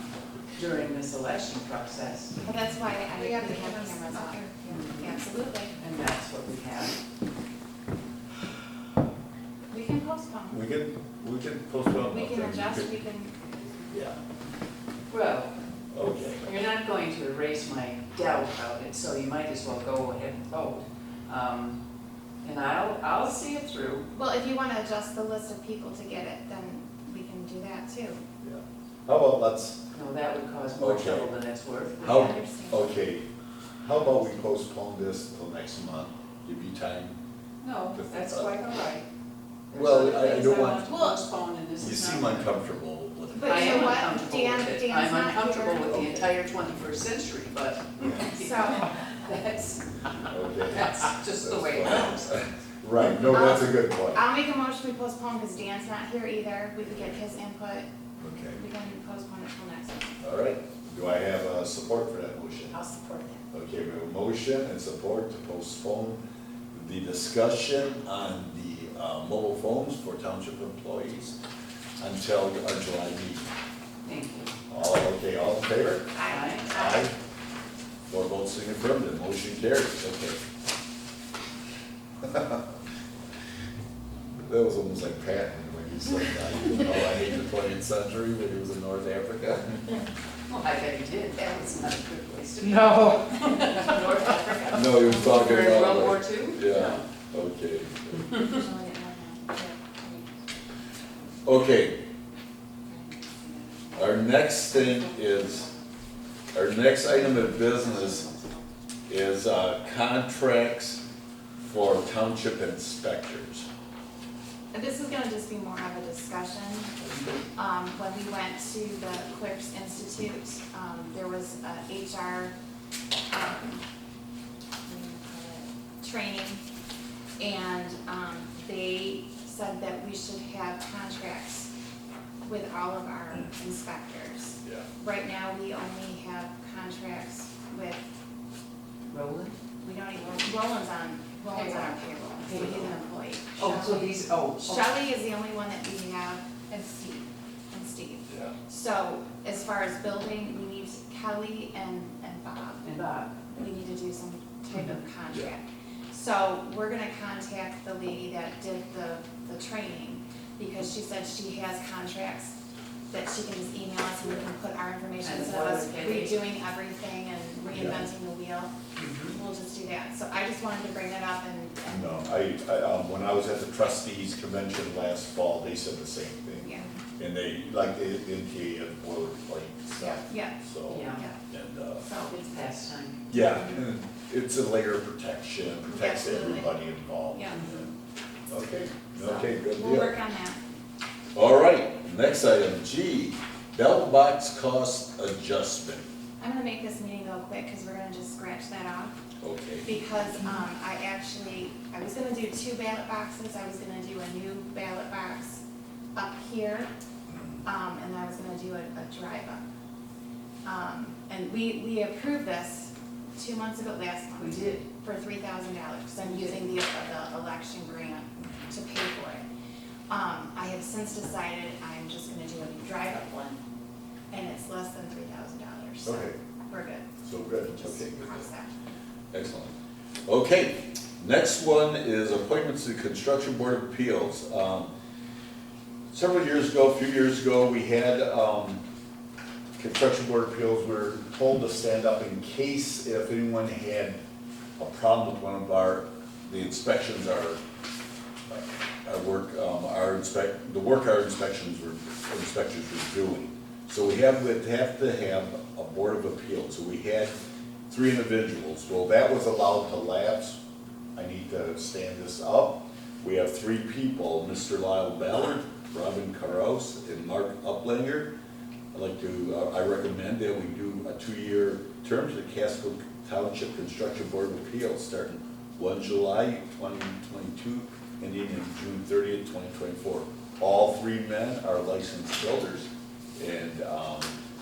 during this election process, Well, that's why I, We we have have the cameras cameras up on. here. Yeah, Absolutely. and that's what we have. We can postpone. We can, we can postpone. We can okay, adjust, could- we can, Yeah, Well, okay. you're not going to erase my doubt about it, so you might as well go ahead and vote. Um, And I'll, I'll see it through. well, if you want to adjust the list of people to get it, then we can do that too. Yeah. How about let's, No, that would cause more Okay. trouble than it's worth. I How- oh. understand. okay, how about we postpone this till next month? Give you time. No, that's quite all right. There's Well, other I- I things don't want want- to postpone, and You this is not seem one. uncomfortable with it. But I you am know what? uncomfortable Dan- with it. Dan's I'm not uncomfortable here. with the Okay. entire twenty-first century, but So, that's, Okay. that's just the way it That's goes. Um, uh, Right, no, that's a good point. I'll make a motion we postpone because Dan's not here either. We could get his input. Okay, We can postpone it till next week. all right. Do I have uh, support for that motion? I'll support that. Okay, we have a motion and support to postpone the discussion on the uh, mobile phones for township employees until our July meeting. Thank you. All, okay, all in favor? Aye. Four votes in affirmative, motion carries, okay. That was almost like Patton when he said, I, oh, I hate the twentieth century when he was in North Africa. Well, I bet you did. That was not a good place to be. No. North Africa. No, he was talking During about. World War like- II? Yeah, okay. Aye. Okay, our next thing is, our next item of business is uh, contracts for township inspectors. And This is gonna just be more of a discussion. Um, when we went to the Clerks Institute, um, there was a HR, um, what do you call it? training. And, um, they said that we should have contracts with all of our inspectors. Yeah. Right now, we only have contracts with, Roland? we don't even, Roland's on, Roland's on our payroll, so he's an employee. Oh, so he's, oh, oh, Shelley is the only one that we have, And Steve. and Steve. Yeah. So as far as building, we need Kelly and, and Bob, and Bob. we need to do some type of contract. So we're gonna contact the lady that did the, the training, because she said she has contracts that she can just email us and we can put our information, And instead of us what we- redoing everything and reinventing the wheel, Mm-hmm. we'll just do that. So I just wanted to bring that up and, and, No, I, I, um, when I was at the trustees convention last fall, they said the same thing. yeah, And they, like, they, they had boilerplate stuff, yeah, so, Yeah. yeah, and, uh, so, It's past time. yeah, and it's a layer of protection, protects Absolutely. everybody involved. yeah. Okay, So okay, good We'll deal. work on that. All right, next item, G, bell box cost adjustment, I'm gonna make this meeting go quick, because we're gonna just scratch that off, okay. because, um, I actually, I was gonna do two ballot boxes, I was gonna do a new ballot box up here, Mm-hmm. um, and I was gonna do a, a drive-up. Um, and we, we approved this two months ago, last We month, did. for three thousand dollars, because I'm using the, uh, the election grant to pay for it. Um, I have since decided I'm just gonna do a drive-up one, and it's less than three thousand dollars, so Okay, we're good. so good, okay, Just good deal. cross that. Excellent. Okay, next one is appointments to the Construction Board of Appeals. Um, Several years ago, a few years ago, we had um, Construction Board of Appeals, we were told to stand up in case if anyone had a problem with one of our, the inspections are, our work, um, our inspect, the work our inspections were, inspectors were doing. So we have, we'd have to have a board of appeals, so we had three individuals, well, that was allowed to lapse. I need to stand this up, we have three people, Mr. Lyle Ballard, Robin Caros, and Mark Uplinger. I'd like to, uh, I recommend that we do a two-year term to the Casco Township Construction Board of Appeals, starting one July twenty twenty-two, ending in June thirtieth, twenty twenty-four. All three men are licensed builders, and, um,